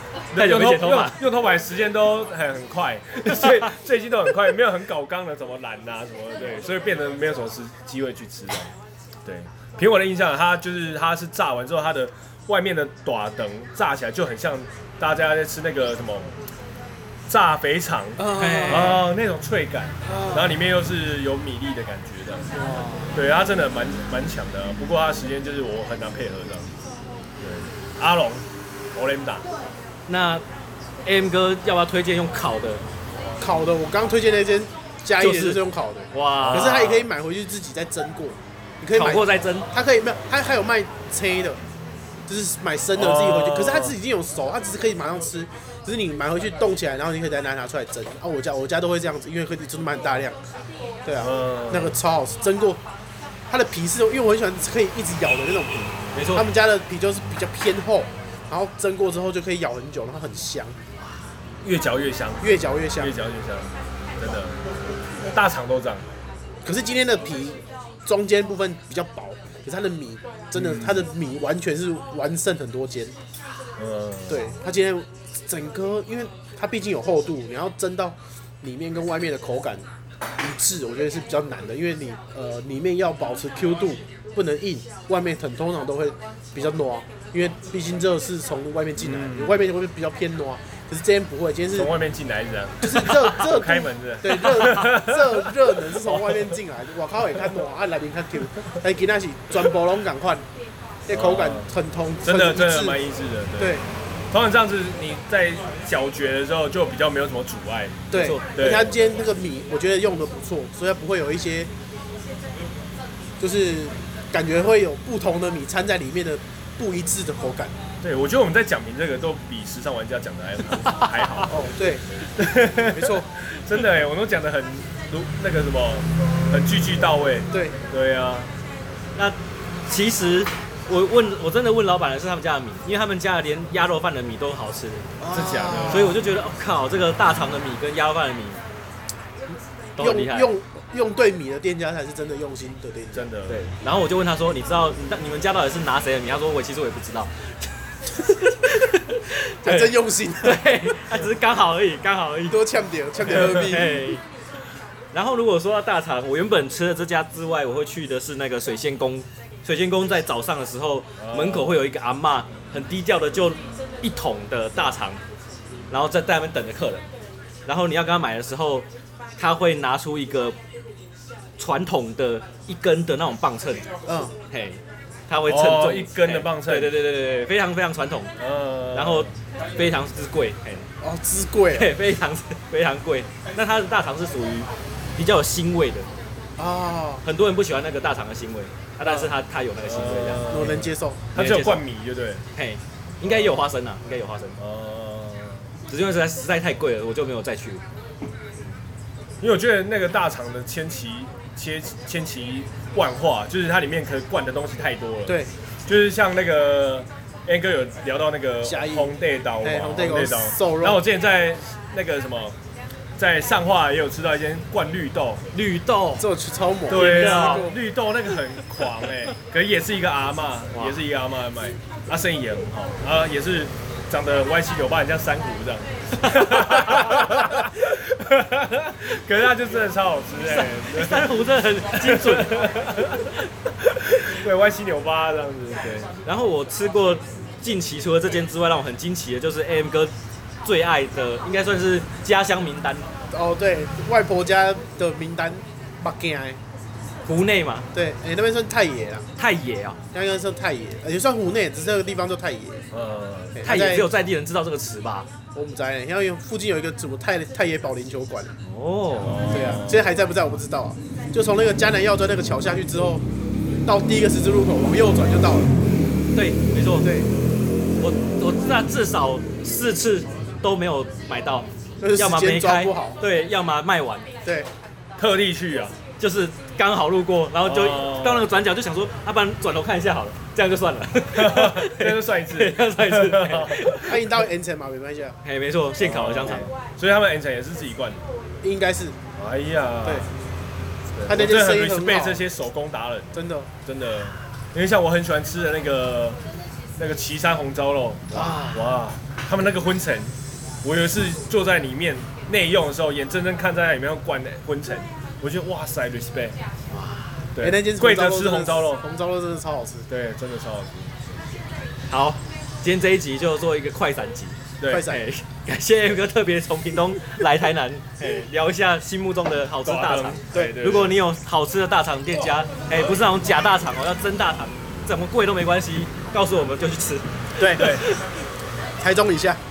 太久没剪头发用用用头发的时间都很很快， 所以最近都很快，没有很搞刚的，怎么懒啊什么的，对，所以变得没有什么时机会去吃了。对，凭我的印象，它就是它是炸完之后，它的外面的短等炸起来就很像大家在吃那个什么炸肥肠啊，哦，那种脆感，然后里面又是有米粒的感觉的。对，它真的蛮蛮强的，啊不过它时间就是我很难配合这样子。对，阿龙 o l e n d a 那 M 哥要不要推荐用烤的？烤的我刚推荐那间嘉义就也是是用烤的，哇！啊可是它也可以买回去自己再蒸过，你可以烤买过再蒸，它可以没有，它还有卖切的，就是买生的自己回去。哦可是它自己已经有熟，它只是可以马上吃，只是你买回去冻起来，然后你可以再拿拿出来蒸。啊，我家我家都会这样子，因为可以就是买很大量。对啊，嗯那个超好吃，蒸过。它的皮是因为我很喜欢可以一直咬的那种皮，没他错，们家的皮就是比较偏厚，然后蒸过之后就可以咬很久，然后很香，越嚼越香，越嚼越香越。嚼越香，真的，大厂都这样。可是今天的皮中间部分比较薄，可是它的米真的，它的米完全是完胜很多间。嗯，对，它今天整个，因为它毕竟有厚度，你要蒸到里面跟外面的口感一致，我觉得是比较难的，因为你呃里面要保持 Q 度，不能硬，外面很通常都会比较糯，因为毕竟这是从外面进来，外面就会比较偏糯。可是今天不会，今天是从外面进来是这样，就是 热热开门是对，热热热能是从外面进来，我靠也看懂啊，来宾看 Q，但今天是全部拢赶快，这口感很通， 真的很一真的致蛮一致的。对，对通常这样子你在搅嚼的时候就比较没有什么阻碍。对错，对而且它今天那个米我觉得用的不错，所以它不会有一些就是感觉会有不同的米掺在里面的不一致的口感。对，我觉得我们在讲评这个都比时尚玩家讲的还好还好。 哦，对，没 错，真的哎，我都讲的很如那个什么，很句句到位。对，对啊，那其实我问，我真的问老板的是他们家的米，因为他们家的连鸭肉饭的米都好吃，啊是假的所以我就觉得，我、哦靠，这个大肠的米跟鸭肉饭的米都很厉害。用用用对米的店家才是真的用心的店家。真的。对，然后我就问他说：“你知道你你们家到底是拿谁的米？”他说：“我其实我也不知道。才真用心，对”他只是刚好而已，刚好而已。 多欠点，欠 点二 币。嘿然后如果说到大肠，我原本吃了这家之外，我会去的是那个水仙宫。水仙宫在早上的时候，门口会有一个阿嬷，很低调的就一桶的大肠，然后在在那边等着客人。然后你要跟他买的时候，他会拿出一个传统的一根的那种磅秤，嗯，嘿，他会称哦重一根的磅秤嘿对对对对对，非常非常传统，呃然后非常之贵，嘿，哦，芝贵对，非常非常贵。那它的大肠是属于比较有腥味的，啊，很多人不喜欢那个大肠的腥味，啊，但是它它有那个腥味这样。我能接受。它只有灌米，对不对？嘿，应该也有花生啊，应该有花生，哦。只是因为实在实在太贵了，我就没有再去。因为我觉得那个大厂的千奇千千奇万化，就是它里面可以灌的东西太多了。，对，就是像那个 a n 哥有聊到那个嘉义红带岛嘛哎，红红带带岛岛瘦肉然后我之前在那个什么，在上化也有吃到一间灌绿豆，绿豆这我去超模。对啊吃过，绿豆那个很狂哎、可也是一个阿嬷，哇也是一个阿嬷来卖，她生意也很好，啊，也是长得歪七扭八，很像珊瑚这 样。可是它就真的超好吃哎、 对珊瑚真的很精准。 对，歪七扭八这样子，对，然后我吃过近期除了这间之外，让我很惊奇的就是 AM 哥最爱的，应该算是家乡名单，哦，对，外婆家的名单，北京的。湖内嘛，对，哎，那边算太野啦。太野啊，那个算太野，也算湖内，只是那个地方叫太野。呃，嘿太野只有它在地人知道这个词吧？在我们在，因为附近有一个什么太太野保龄球馆，哦，对啊，现在还在不在我不知道啊。就从那个迦南药专那个桥下去之后，到第一个十字路口往右转就到了。对，没错，对，我我那至少四次都没有买到就是，要么时间没抓开不好，对，要么卖完，对，特地去啊，就是刚好路过，然后就哦，到那个转角就想说，啊要、不然转头看一下好了，这样就算了 这样就算一次哎对 这样算一 次。他已经到 N 层嘛，没关系啊， 哎，没错，现烤的香肠，所以他们 N 城也是自己灌的。应该是哎呀，对，他我那真间的很生意很 respect 好这，些手工达人，真的真的，因为像我很喜欢吃的那个那个岐山红烧肉，哇，哇，他们那个昏沉，我有一次坐在里面内用的时候，眼睁睁看在里面灌的昏沉，我觉得哇塞，respect，哎、那对，间红跪烧着肉吃真的红烧肉，红烧肉真的超好吃，对，真的超好吃，好，今天这一集就做一个快闪集。 快对，闪哎，感谢 M 哥特别从屏东来台 南，哎，聊一下心目中的好吃大肠。对对，如果你有好吃的大肠店家，哎，不是那种假大肠哦，要真大肠，怎么贵都没关系，告诉我们就去吃。对对 台中以下，